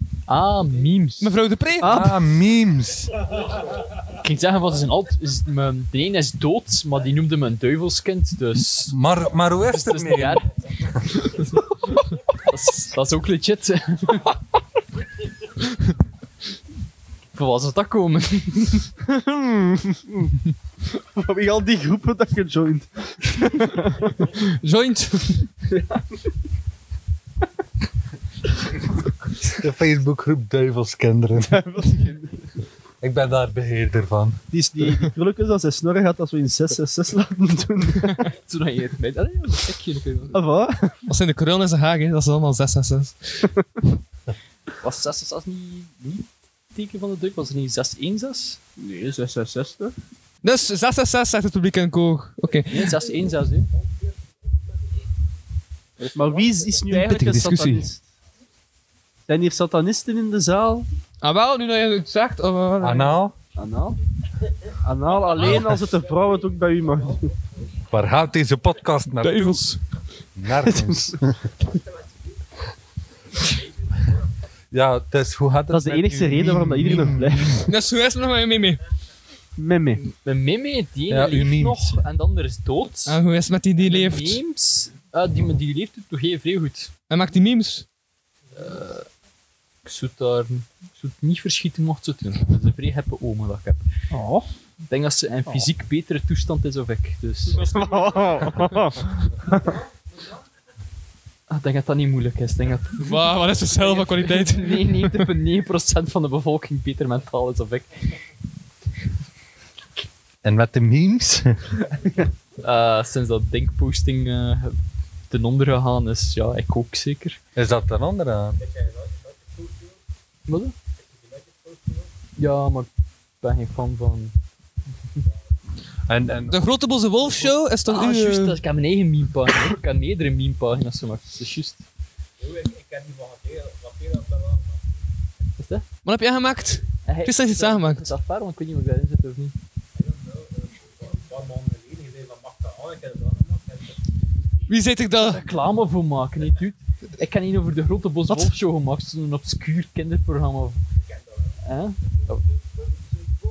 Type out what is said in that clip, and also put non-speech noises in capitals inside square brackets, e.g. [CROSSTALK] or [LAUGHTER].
Ah, memes. Mevrouw de Pre. Ah, memes. Ik ging zeggen, wat is een alt... Is, mijn, de ene is dood, maar die noemde me een duivelskind, dus... Maar, maar hoe is het het is mee? niet erg. dat, is, dat is ook legit. Van waar zou dat komen? Hmm. [LAUGHS] Van wie al die groepen dat je joint? Joint. [LAUGHS] De Facebookgroep Duivelskinderen. Ik ben daar beheerder van. Die, is- die, die krulletjes als hij snorren gaat, als we in 666 laten doen. [LAUGHS] Ah, Toen hij het met... Allee, dat is een gekje. Of wat? Dat zijn de kronen en zijn hagen, dat is allemaal 666. Was 666 niet, niet het teken van de duik? Was het niet 616? Nee, 666. Dus 666 zegt het publiek in koog. Oké. Nee, 616, hè. Maar wie is, is nu Een eigenlijk pittige een discussie. satanist? Zijn hier satanisten in de zaal? Ah wel, nu dat je het zegt. Oh, oh, oh. Anaal, Anaal? Anaal alleen als het een vrouw het ook bij u mag doen. waar gaat deze podcast naar? Duivels. Nergens. ja, dus hoe gaat het Dat is de met enige uw reden waarom dat meme- iedereen nog blijft. Dus hoe is het nog met je mimi? Meme. Mijn meme, die ene Ja, uw leeft memes. nog en de ander is dood. En hoe is het met die die Mijn leeft? Memes, ah, die, die leeft het toch heel vrij goed. En maakt die memes? Ik zou, daar, ik zou het niet verschieten mocht ze het doen. Dat is een vrij heppe oma dat ik heb. Oh. Ik denk dat ze in fysiek betere toestand is of ik. Dus. Oh. Ik denk dat dat niet moeilijk is. Ik denk dat... Wat- wat is de cel van kwaliteit? [LAUGHS] 99,9% van de bevolking beter mentaal is dan ik. En met de memes? Eh, sinds dat denkposting eh ten onder gegaan is, ja, ik ook zeker. Is dat ten onder aan? Wat? Ja, maar ik ben geen fan van... En, en... De Grote Boze Wolf Show is toch eh, Ah, uw... juist, dat- ik heb mijn eigen memepagina. ik heb meerdere memepagina's gemaakt, dat is juist. Ik heb niet van wat veel dat wel Wat is dat? Eh, Wat heb jij gemaakt? Hey, Het is dat je iets aangemaakt. Is dat waar? Want ik weet niet of ik daarin zit of niet. Wie zit ik daar? Reclame voor maken, niet dude. Ik kan niet over de grote Bos Wolf Show gemaakt, zo'n obscuur kinderprogramma. Hè? Ja,